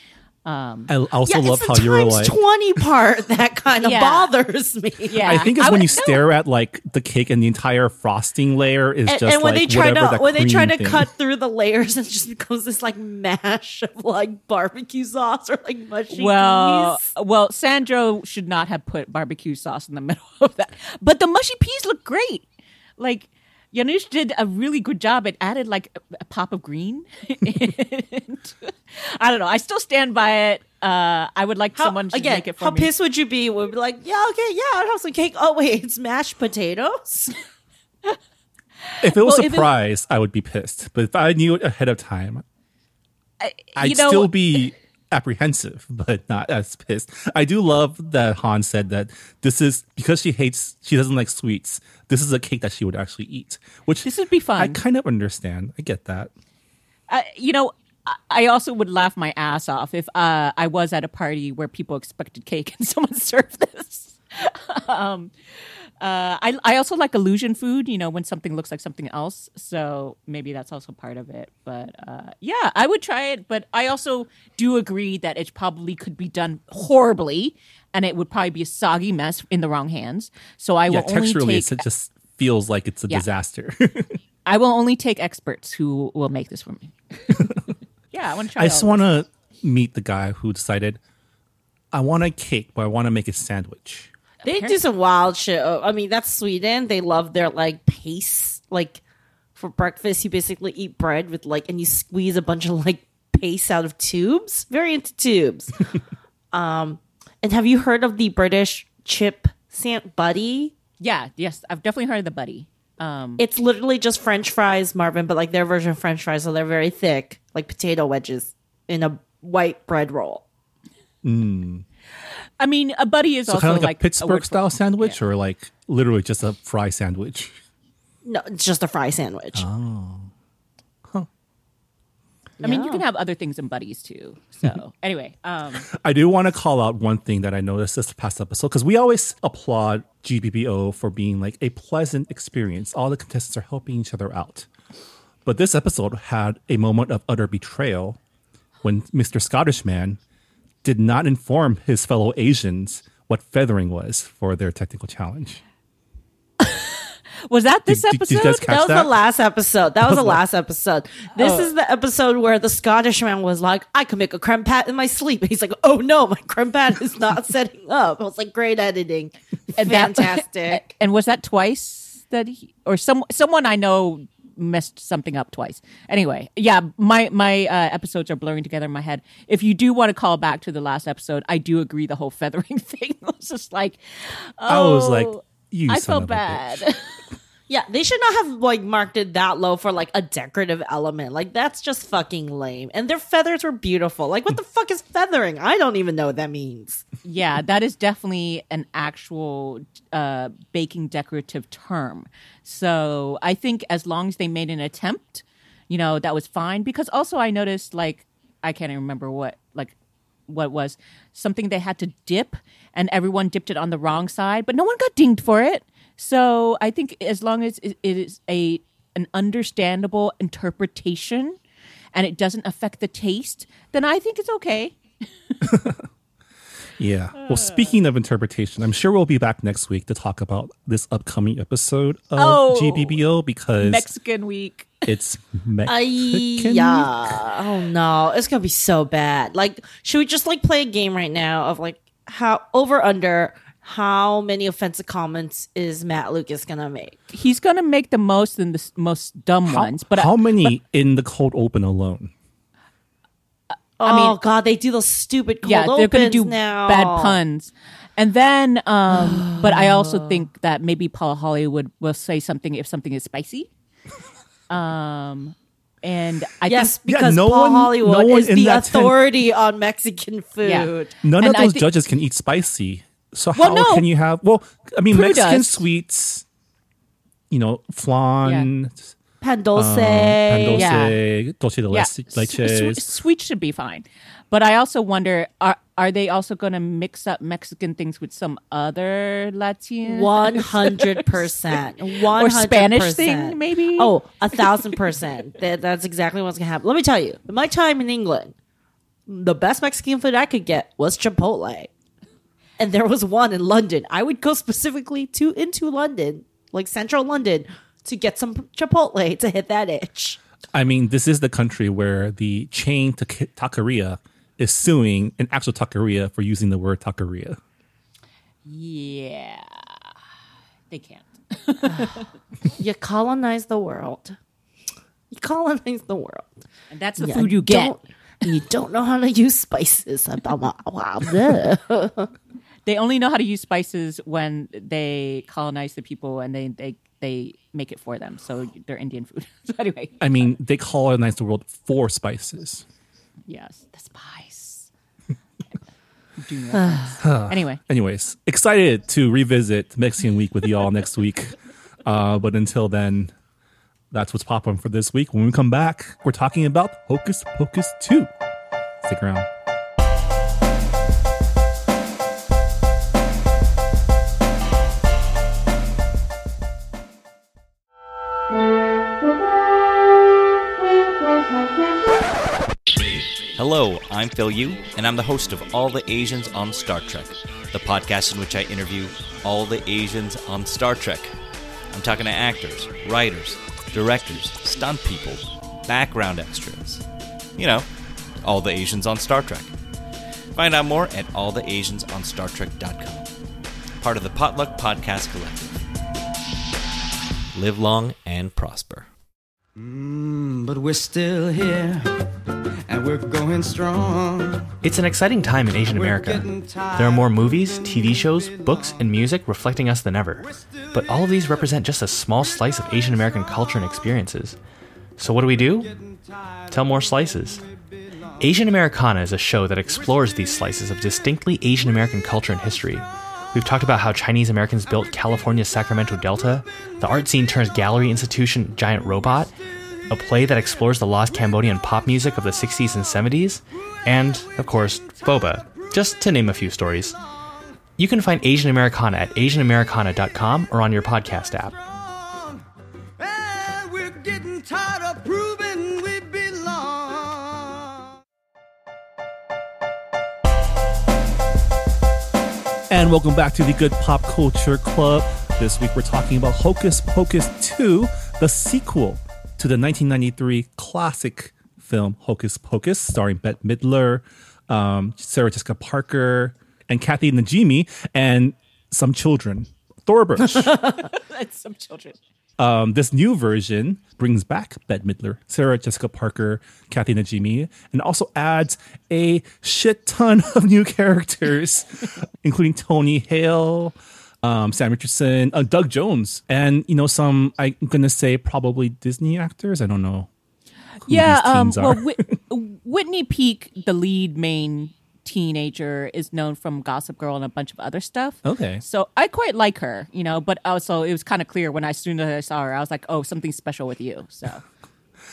Um, I also yeah, love it's how the you were times like. twenty part that kind of Yeah. bothers me. Yeah, I think it's when would- you no. stare at like the cake and the entire frosting layer is And, just and when like they try to when they try to thing. cut through the layers, it just becomes this like mash of like barbecue sauce or like mushy Well, peas. well, Sandro should not have put barbecue sauce in the middle of that. But the mushy peas look great. Like Janusz did a really good job. It added like a, a pop of green. And I don't know. I still stand by it. Uh, I would like How, someone to again, make it for how me. How pissed would you be? Would be like, yeah, okay, yeah, I'd have some cake. Oh wait, it's mashed potatoes. If it was Well, a if it- surprise, I would be pissed. But if I knew it ahead of time, I'd know- still be apprehensive, but not as pissed. I do love that Han said that this is because she hates, she doesn't like sweets. This is a cake that she would actually eat, which This would be fun. I kind of understand. I get that. uh, you know, I- I also would laugh my ass off if uh, I was at a party where people expected cake and someone served this. um, uh, I I also like illusion food. You know, when something looks like something else. So maybe that's also part of it. But uh, yeah, I would try it. But I also do agree that it probably could be done horribly, and it would probably be a soggy mess in the wrong hands. So I Yeah, will only texturally, take it just feels like it's a Yeah. disaster. I will only take experts who will make this for me. yeah, I want to try. It. I just want to meet the guy who decided I want a cake, but I want to make a sandwich. They do some wild shit. Oh, I mean, that's Sweden. They love their like paste. Like for breakfast, you basically eat bread with like, and you squeeze a bunch of like paste out of tubes. Very into tubes. um, and have you heard of the British chip sand butty? Yeah, yes, I've definitely heard of the butty. Um, It's literally just French fries, Marvin, but like their version of French fries, so they're very thick, like potato wedges in a white bread roll. I mean, a butty is So also kind of like, like a Pittsburgh word for- style sandwich, or like literally just a fry sandwich. No, it's just a fry sandwich. Oh. Huh. I mean, you can have other things in butties too. So anyway, um, I do want to call out one thing that I noticed this past episode because we always applaud GBBO for being like a pleasant experience. All the contestants are helping each other out. But this episode had a moment of utter betrayal when Mr. Scottish Man did not inform his fellow Asians what feathering was for their technical challenge. was that this Did- did- episode? did you guys catch that was that? the last episode. That was the last episode. This Oh. is the episode where the Scottish man was like, "I can make a creme pat in my sleep." And he's like, "Oh no, my creme pat is not setting up." I was like, "Great editing, And that- fantastic." and was that twice that he or some someone I know messed something up twice. Anyway, yeah, my my uh, episodes are blurring together in my head. If you do want to call back to the last episode, I do agree the whole feathering thing was just like oh, I was like, oh, you I felt of a bitch. bad. yeah, they should not have like marked it that low for like a decorative element. Like that's just fucking lame. And their feathers were beautiful. Like what the fuck is feathering? I don't even know what that means. yeah, that is definitely an actual uh, baking decorative term. So I think as long as they made an attempt, you know, that was fine. Because also I noticed, like, I can't even remember what, like, what was something they had to dip, and everyone dipped it on the wrong side, but no one got dinged for it. So I think as long as it it is a an understandable interpretation, and it doesn't affect the taste, then I think it's okay. Yeah. Well, speaking of interpretation, I'm sure we'll be back next week to talk about this upcoming episode of Oh. GBBO because Mexican week. it's Ay, Mexican. yeah. Oh no, it's gonna be so bad. Like, should we just like play a game right now of like how over under how many offensive comments is Matt Lucas gonna make? He's gonna make the most and the most dumb How, ones. But how I, many in the cold open alone? oh mean- god, they do those stupid cold yeah, they're gonna opens do now. bad puns. And then, um, but I also think that maybe Paul Hollywood will say something if something is spicy. Um, and I Yes, think because no Paul one- Hollywood no is the that tent- authority on Mexican food. Yeah. None And of those thi- judges can eat spicy. So Well, how no. can you have? Well, I mean, Prue Mexican does. sweets. You know, flan, Pan dulce. um, pan dulce, Yeah. dulce de yeah, leche. s- s- leches. sweet should be fine. But I also wonder are are they also going to mix up Mexican things with some other Latin One hundred percent. One or Spanish thing maybe? Oh, a thousand percent. That, that's exactly what's gonna happen. Let me tell you, in my time in England, the best Mexican food I could get was Chipotle, and there was one in London. I would go specifically to into London, like central London, to get some Chipotle to hit that itch. I mean, this is the country where the chain ta- taqueria is suing an actual taqueria for using the word taqueria. yeah. They can't. You colonize the world. You colonize the world. And that's the Yeah, food you get. don't- and you don't know how to use spices. They only know how to use spices when they colonize the people and they they they make it for them. So they're Indian food. so anyway, I mean, they colonized the world for spices. yes, the spice. Do anyway, Anyways, excited to revisit Mexican Week with y'all next week. Uh, but until then, that's what's popping for this week. When we come back, we're talking about Hocus Pocus 2. Stick around. Hello, I'm Phil Yu, and I'm the host of All the Asians on Star Trek, the podcast in which I interview all the Asians on Star Trek. I'm talking to actors, writers, directors, stunt people, background extras. You know, all the Asians on Star Trek. Find out more at alltheasiansonstartrek.com. Part of the Potluck Podcast Collective. Live long and prosper. Mm, but we're still here, and we're going strong. It's an exciting time in Asian America. There are more movies, TV shows, books, and music reflecting us than ever. But all of these represent just a small slice of Asian American culture and experiences. So what do we do? Tell more slices. Asian Americana is a show that explores these slices of distinctly Asian American culture and history. We've talked about how Chinese Americans built California's Sacramento Delta, the art scene turns gallery institution Giant Robot, a play that explores the lost Cambodian pop music of the 60s and 70s, and, of course, Boba, just to name a few stories. You can find Asian Americana at asianamericana.com or on your podcast app. And welcome back to the Good Pop Culture Club. This week we're talking about Hocus Pocus 2, the sequel to the 1993 classic film Hocus Pocus, starring Bette Midler, um, Sarah Jessica Parker, and Kathy Najimy, and some children. Thora Birch. and some children. Um, this new version brings back Bette Midler, Sarah Jessica Parker, Kathy Najimy, and also adds a shit ton of new characters, including Tony Hale, um, Sam Richardson, uh, Doug Jones, and you know some I'm gonna say probably Disney actors. I don't know. Yeah, um, well. Whitney Peak, the lead main teenager, is known from Gossip Girl and a bunch of other stuff. Okay. So I quite like her, you know, but also it was kind of clear when I, soon as I saw her, I was like, oh, something special with you. So